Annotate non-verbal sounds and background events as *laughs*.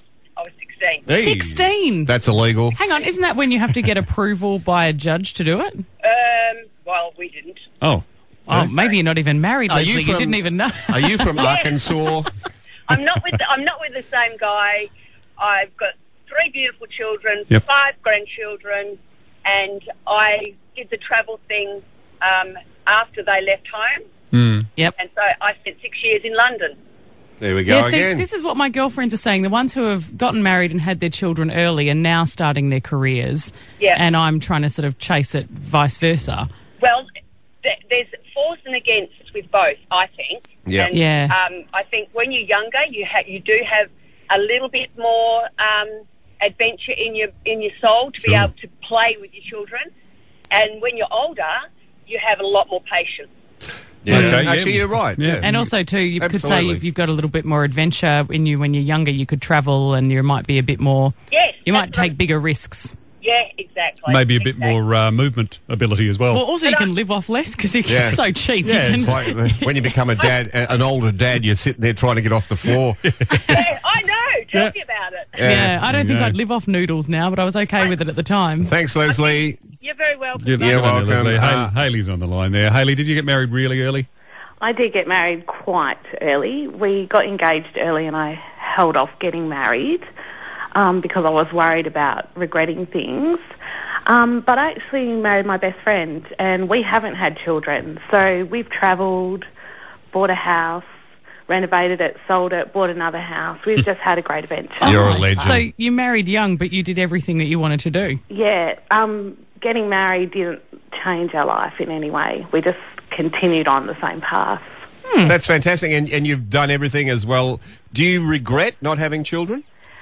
I was 16. Hey. 16. That's illegal. Hang on, isn't that when you have to *laughs* get approval by a judge to do it? Um, well, we didn't. Oh. Oh, maybe you're not even married, Are Leslie. you You, from- didn't even know. Are you from Arkansas? I'm not with. The, I'm not with the same guy. I've got three beautiful children, Yep. five grandchildren, and I did the travel thing um, after they left home, *laughs* yep. and so I spent six years in London. There we go Yeah, see, again. this is what my girlfriends are saying. The ones who have gotten married and had their children early and now starting their careers. Yeah. And I'm trying to sort of chase it vice versa. Well, th- there's for's and against with both, I think. Yeah. And, Yeah. Um, I think when you're younger, you ha- you do have a little bit more um, adventure in your in your soul to be Sure. able to play with your children, and when you're older, you have a lot more patience. Yeah. Okay, yeah. Actually, you're right. Yeah. Yeah. Mm. And also, too, you could say Absolutely. if you've got a little bit more adventure in you when you're younger, you could travel and you might be a bit more. Yes, You might that's right. take bigger risks. Yeah, exactly. Maybe a bit Exactly. more uh, movement ability as well. Well, also, you can live off less because it's Yeah. so cheap. You Yeah, can- *laughs* It's like uh, when you become a dad, a- an older dad, you're sitting there trying to get off the floor. *laughs* Yeah, I know. Tell Yeah. me about it. yeah, I don't think Yeah. I'd live off noodles now, but I was okay with it at the time. Thanks, Leslie. You're very welcome. Yeah, You're come on there, welcome. Leslie. Uh, Hay- Haley's on the line there. Haley, did you get married really early? I did get married quite early. We got engaged early and I held off getting married um, because I was worried about regretting things. Um, but I actually married my best friend and we haven't had children. So we've travelled, bought a house, renovated it, sold it, bought another house. We've just had a great adventure. You're a legend. So you married young, but you did everything that you wanted to do. Yeah, um, getting married didn't change our life in any way. We just continued on the same path. *laughs* That's fantastic. And, and you've done everything as well. Do you regret not having children?